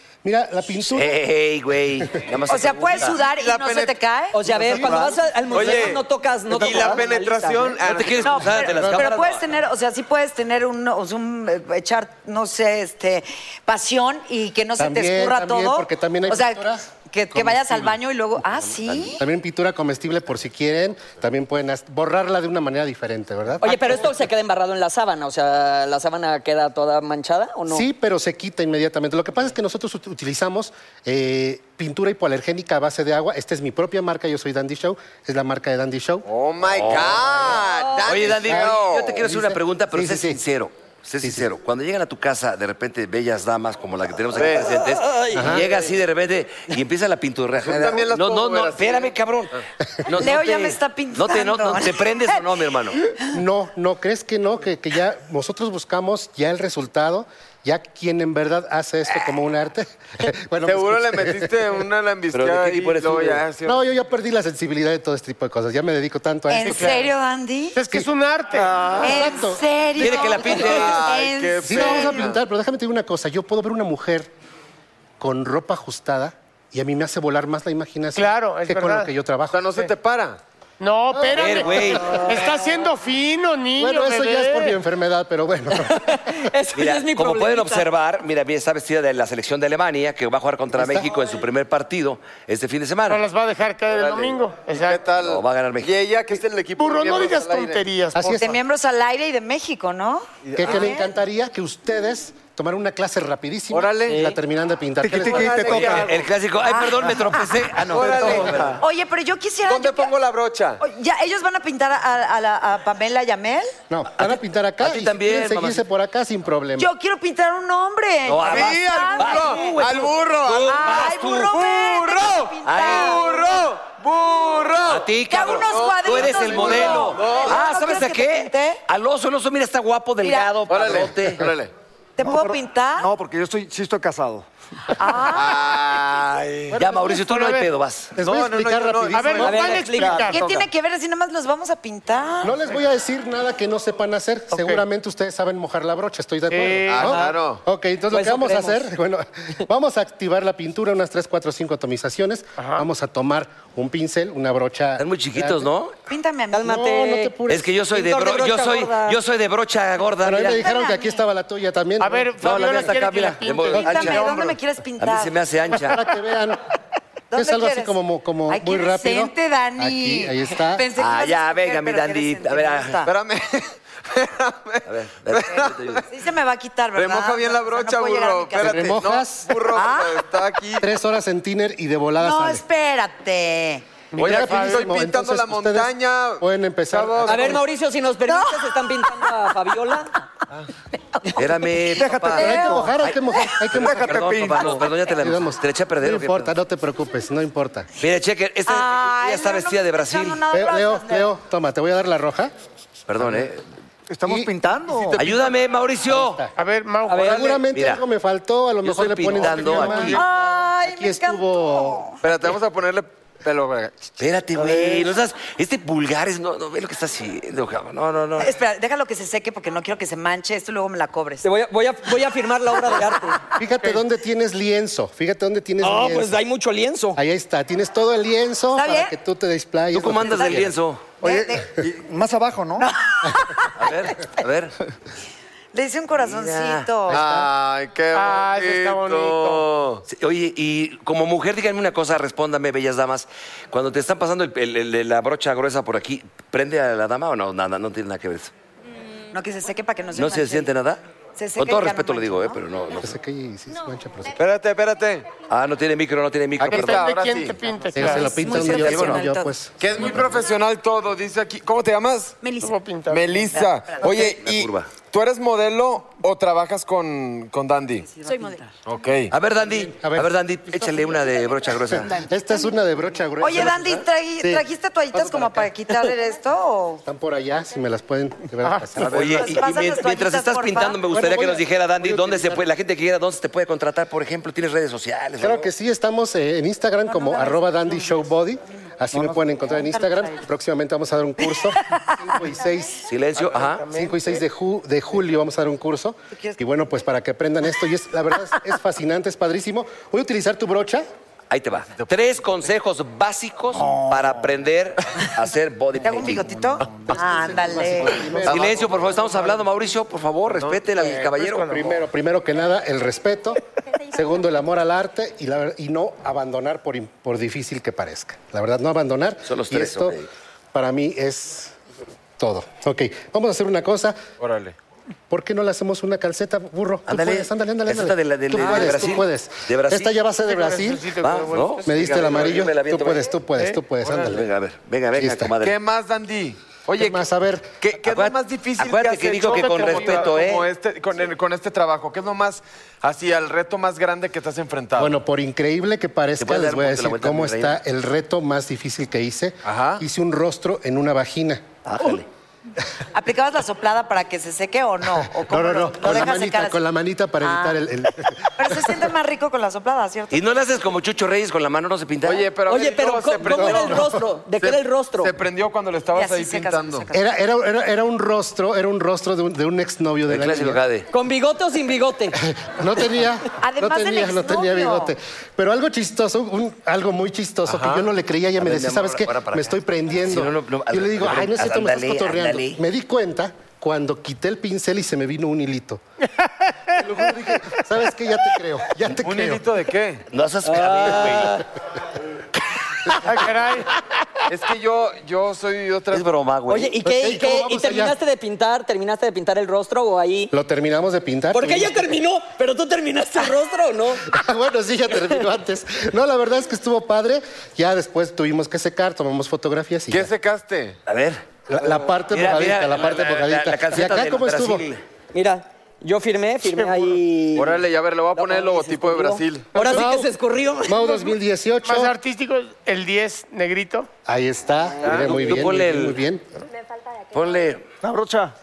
Mira, la pintura... ¡Ey, güey! Nada más o sea, se puedes pregunta. sudar y La no se penet- te cae. O sea, a ver, cuando vas a- al museo Oye, no tocas, no ¿Y tocas la la lista, penetración? ¿no? ¿No te quieres No, cruzar ante las pero, pero cámaras? puedes tener, o sea, sí puedes tener un, o sea, un, eh, echar, no sé, este, pasión y que no se te También, escurra también, todo. porque también hay o sea, pinturas que, que vayas al baño y luego, ah, sí. También pintura comestible por si quieren. También pueden hasta- borrarla de una manera diferente, ¿verdad? Oye, pero esto se queda embarrado en la sábana, o sea, ¿la sábana queda toda manchada o no? Sí, pero se quita inmediatamente. Lo que pasa es que nosotros ut- utilizamos eh, pintura hipoalergénica a base de agua. Esta es mi propia marca, yo soy Dandy Show, es la marca de Dandy Show. ¡Oh, my God! Oye, Dandy, Show. yo te quiero hacer una pregunta, pero Sí, sé sí, sí. sincero. Sé sincero, cuando llegan a tu casa de repente bellas damas como la que tenemos aquí presentes, y llega así de repente y empieza la pintura. Yo también las no, no, puedo ver no, así. Ah. espérame, cabrón. No, Leo no ya te- me está pintando. No te, no, no, ¿Te prendes o no, mi hermano? No, no, ¿crees que no? Que, que ya nosotros buscamos ya el resultado, ya quien en verdad hace esto como un arte. Bueno, pues, me Seguro le escuché. metiste una lambisqueada y luego ya... sí. No, yo ya perdí la sensibilidad de todo este tipo de cosas. Ya me dedico tanto a ¿En esto. serio, Andy? Es que es un arte. Ah, ¿En serio? Quiere que la pinte. Ay, qué Sí, la vamos a pintar, pero déjame te digo una cosa. Yo puedo ver una mujer con ropa ajustada y a mí me hace volar más la imaginación Claro, es que con verdad. lo que yo O trabajo. sea, no se te para. No, ver, espérame. güey. Está siendo fino, niño. Bueno, eso ya es por mi bebé. enfermedad, pero bueno. Eso ya Mira, es mi como pueden problemita. observar, mira, bien está vestida de la selección de Alemania que va a jugar contra México en su primer partido este fin de No semana. las va a dejar caer el Órale. domingo. ¿Y ¿Qué Exacto. tal? No, va a ganar México. Y ella, que es el equipo... Burro, no miembros digas al aire. tonterías. Así es. De miembros al aire y de México, ¿no? Que, que me encantaría que ustedes tomaran una clase rapidísima Órale. y la terminan de pintar. ¿Qué les Tiqui, tiqui, parece? te toca. El clásico, ay, perdón, me tropecé. Ah, no. Órale. Oye, pero yo quisiera... ¿Dónde yo que- pongo la brocha? Oye, ¿Ya ellos van a pintar a, a la- a Pamela Yamel? No, van a pintar acá a ti y si también, quieren seguirse mamacita. por acá sin problema. Yo quiero pintar a un hombre. No, ah, Ya Sí, al basta. burro, al burro, al burro. ¡Ay, Vas tú. burro, burro! ¡Burro! ¡Burro! ¡Burro! A ti, Que haga cabrón. unos Tú eres cuadritos, el modelo. burro. No. Ah, ¿No ¿sabes crees a que te qué? pinté? Al oso, el oso, mira, está guapo, delgado, Órale, padrote. órale. ¿Te No, puedo pero- pintar? No, porque yo estoy, sí estoy casado. Ay. Ya, Mauricio, tú no hay Pero a ver, pedo, vas. Les voy No, a no, no, explicar yo no. rapidísimo. A ver, No, nos ver, van a explica. explicar. ¿Qué tiene que ver si nada más nos vamos a pintar? les voy a decir nada que no sepan hacer. Seguramente ustedes saben mojar la brocha, estoy de acuerdo. Sí. Ah, ¿no? claro. Ok, entonces lo Pues que vamos a creemos. hacer, bueno, vamos a activar la pintura, unas 3, 4, 5 atomizaciones. Vamos a tomar un pincel, una brocha. Están muy chiquitos, grande. ¿no? Píntame a mí. No, no te apures. Es que yo soy de, Pintor de bro- yo brocha soy, gorda. yo soy de brocha gorda. Pero a mí mira. me dijeron que aquí estaba la tuya también. A ver, No, la Fabiola mía está quiere acá, que la mira. de pinte. modo Píntame, ancha. ¿dónde me quieres pintar? A mí se me hace Para ancha. que vean. ¿Dónde es algo así quieres? como, como Ay, qué muy rápido. decente, Dani. Aquí, ahí está. Pensé que Ah, ibas a ya, escoger, venga, mi pero qué Dandi. decente, A ver, me ah. gusta. Espérame. Espérame. A ver, espérate, te ayudo. Sí se me va a quitar, ¿verdad? Remoja bien la O sea, no brocha, puedo llegar a burro. mi casa. Espérate. remojas? No, burro, Ah. está aquí. Tres horas en tiner y de volada No, sale. espérate. Oye, Ya aquí estoy rapidísimo, pintando la entonces, ustedes montaña. Pueden empezar. Chavos. A ver, Mauricio, si nos permites, están pintando a Fabiola. Espérame, Déjate, papá. Pero hay que mojar, hay que mojar, hay que mojar. Perdón, papá, no, perdón, ya te la Digamos, te la eché a perder. No ¿o qué importa, pedo? no te preocupes, no importa. Mira, cheque, esta Ay, ella está no, no vestida de me estás Brasil. dando nada Leo, Leo, rosas, Leo, toma, te voy a dar la roja. Perdón, ¿eh? Estamos Y- pintando. Ayúdame, Mauricio. A ver, Mau, A ver, órale. Seguramente mira. algo me faltó, a lo Yo mejor estoy le ponen su pintando crema. aquí. Ay, Aquí me encantó. estuvo. Espérate, vamos a ponerle pelo. güey. Espérate, güey. No seas- este vulgar es. No, no ve lo que está haciendo, cabrón. No, no, no. Este Espera, déjalo que se seque porque no quiero que se manche. Esto luego me la cobres. Te voy a, voy a- voy a firmar la obra de arte. Fíjate dónde tienes lienzo, fíjate dónde tienes No, lienzo. pues hay mucho lienzo. Ahí está, tienes todo el lienzo ¿Está para bien? que tú te desplayes. ¿Tú cómo lo que andas tú del quieras. lienzo? Oye, De- y más abajo, ¿no? A ver, a ver. Le hice un corazoncito. Ay, qué bonito. Ah, eso está bonito. Sí, Oye, y como mujer, díganme una cosa, respóndame, bellas damas. Cuando te están pasando el- el- el- la brocha gruesa por aquí, ¿prende a la dama o no? Nada, no tiene nada que ver eso. No, que se seque para que no se ¿No manche. se siente nada? Se seca Con y todo ya no respeto lo mancha, digo, ¿eh? ¿no? Pero no, no. Pues aquí sí se mancha, pero se- Espérate, espérate. Ah, no tiene micro, no tiene micro, Aquí perdón. está. Depende ahora quién sí. te pinte. Él se claro. lo pinta un muy día, profesional y yo todo. pues. Que es muy profesional todo, dice aquí. ¿Cómo te llamas? Melissa. Voy a pintar. Melissa. Oye, La y curva. ¿tú eres modelo o trabajas con, con Dandy? Soy modelo. Ok. A ver, Dandy, a A ver, ver. Dandy, échale una de brocha gruesa. Esta es una de brocha gruesa. Oye, Dandy, traí- Sí. ¿trajiste toallitas Paso como para para acá. quitar esto? o? Están por allá, si me las pueden llevar Ah, a pasar. Oye, Pues y, y pásanos mien- mientras toallitas, estás porfa. pintando, me gustaría Bueno, voy que nos a- dijera, Dandy, voy a dónde se utilizar- puede, la gente que quiera, dónde se te puede contratar, por ejemplo, tienes redes sociales. Claro que sí, estamos eh, en Instagram como arroba dandy showbody. Así me pueden encontrar en Instagram. Próximamente vamos a dar un curso. 5 y 6. Silencio, ajá. 5 y 6 de, ju- de julio vamos a dar un curso. Y bueno, pues para que aprendan esto. Y es, la verdad es, es fascinante, es padrísimo. Voy a utilizar tu brocha. Ahí te va. Tres consejos básicos para aprender a hacer body ¿Te hago un painting. bigotito? Eh, Ándale. Silencio, por favor, estamos hablando, Mauricio, por favor, respete al caballero. Primero, primero que nada, el respeto. Segundo, el amor al arte y, la ver- y no abandonar por, im- por difícil que parezca. La verdad, no abandonar. Son los Y tres, esto ok. para mí es todo. Ok, vamos a hacer una cosa. Órale. ¿Por qué no le hacemos una calceta, burro? Tú Ándale. puedes, ándale, ándale, Esta ándale. de la- de- tú de- de puedes, Brasil. tú puedes. De Brasil. Esta ya va a ser de Brasil. Va, ¿no? Me diste el Venga, amarillo. me la Tú aviento, ¿eh? puedes, venga. tú puedes, tú puedes, ándale. Venga, a ver, venga, venga, Lista. comadre. ¿Qué más, Dandy? Oye, más, a ver, ¿Qué, qué es lo Acuérdate- más difícil acuérdate has que dijo hecho que con como- respeto, ¿eh? como este- con, el- con este trabajo, ¿qué es lo más, así, al reto más grande que te has enfrentado? Bueno, por increíble que ¿Te parezca, puedes les dar voy a un poco la decir vuelta, cómo mi reina? está el reto más difícil que hice. Hice un rostro en una vagina. ¿Aplicabas la soplada para que se seque o no? ¿O No, cómo no, no, lo- lo con la dejas secar manita, así? con la manita para Ah. evitar el- el... Pero se siente más rico con la soplada, ¿cierto? ¿Y no le haces como Chucho Reyes con la mano no se pinta? Oye, pero, Oye, pero ¿cómo- cómo era el rostro? ¿De qué era el rostro? Se prendió cuando le estabas Y así ahí secas, pintando. Era, era, era, era un rostro, era un rostro de un, de un exnovio de El la clásico niña. Jade. ¿Con bigote o sin bigote? No tenía, no Además del tenía, no tenía exnovio. bigote. Pero algo chistoso, un- algo muy chistoso Ajá. que yo no le creía, ella A me ver, decía, mi amor, ¿sabes qué? ahora para me acá. estoy prendiendo. Sí, no, no, no, yo al- le digo, al- ay, no es cierto, me estás ándale, cotorreando. ándale. Me di cuenta cuando quité el pincel y se me vino un hilito. Te lo juro, dije, ¿sabes qué? Ya te creo, ya te ¿Un creo. hilito de qué? No haces Ah. Es que yo, yo soy otra... Es broma, Oye, pues, ¿y qué? ¿Y, qué? ¿Y terminaste de pintar? ¿Terminaste de pintar el rostro o ahí? Lo terminamos de pintar. Porque ella tuvimos- terminó, pero tú terminaste el rostro o no. bueno, sí, ya terminó antes. No, la verdad es que estuvo padre. Ya después tuvimos que secar, tomamos fotografías y ¿Qué ya. secaste? A ver. La, la parte Mira, mojadita, mira, la parte la- la- mojadita. la ¿Y calceta acá del cómo estuvo? Brasil. Mira, yo firmé, firmé ahí. Órale, ya a ver, le voy a poner el logotipo de Brasil. Ahora sí que se escurrió. Mau 2018. Más artístico, el 10 negrito. Ahí está. Ah, Mira, tú- muy tú bien, muy ponle bien, el- muy bien. Ponle. La brocha.